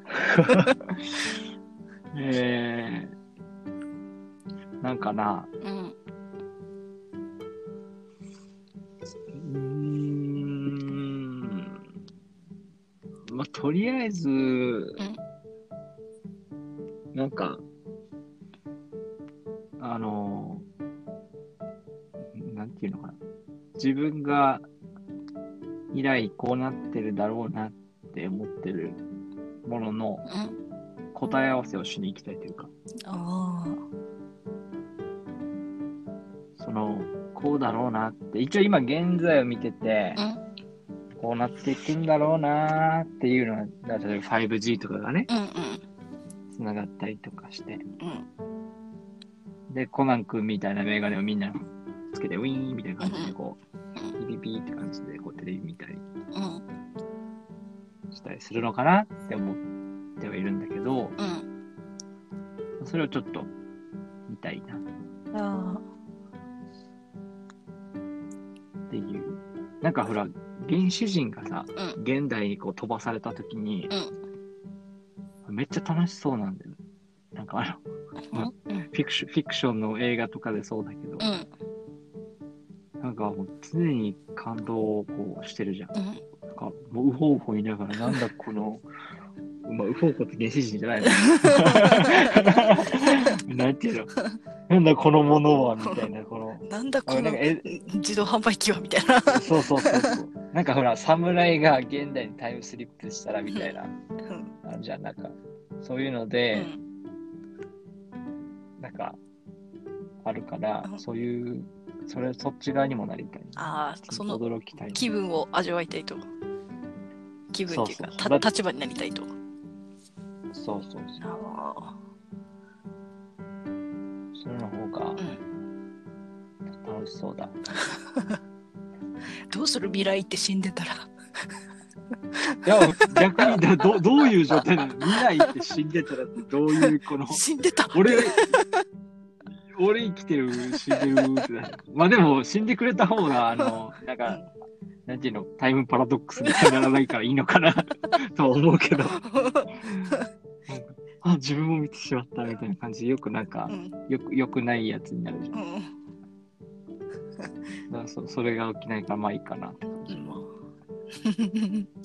えー、なんかな、うん。うーん、まあ、とりあえず、なんか、あの、なんていうのかな、自分が以来こうなってるだろうなって思ってるもののうん。答え合わせをしに行きたいというか、あその、こうだろうなって、一応今現在を見てて、あ。こうなっていくんだろうなーっていうのは、例えば 5G とかがね、うん。うんつながったりとかして、うん。うん。で、コナン君みたいなメガネをみんなつけて、ウィーンみたいな感じで、こうう、ピピピって感じで、こう、テレビ見たりうん。したりするのかなって思ってはいるんだけど、うん。それをちょっと見たいなあっていう。なんかほら、原始人がさ、う現代にこう飛ばされた時に、めっちゃ楽しそうなんだよね。なんかあの、あ。うん。フィクションフィクションの映画とかでそうだけど、うん。なんかもう常に感動をこうしてるじゃん。うん。なんかもうウホウホ言いながら、なんだこの、 まあ、ウホウホって原始人じゃな いのなんていうのなんだこのものはみたいな、この。なんだあこなんのかえ自動販売機はみたいな。そうそうそう そう。なんかほら、侍が現代にタイムスリップしたらみたいな、うん。あるじゃん、なんか、そういうのうで、ん。なんか、あるから、うんそういう、それ、そっち側にもなりたい。ああ、その驚きたい。気分を味わいたいと。気分っていうそうそうそかうだ、ってた立場になりたいと。そうそうそう。ああ。それの方がん楽しそうだ。どうする未来って死んでたら。いや、逆にだど、どういう状態なの未来って死んでたらってどういうこの、死んでた。俺、俺生きてる、死んでるってなるまあでも、死んでくれた方が、あの、なんか、なんていうの、タイムパラドックスにならないからいいのかな とは思うけど、あ、自分も見てしまったみたいな感じで、よくなんかう、ん。よく、よくないやつになるじゃんう。ん。だからそそれが起きないから、まあいいかなって感じ。未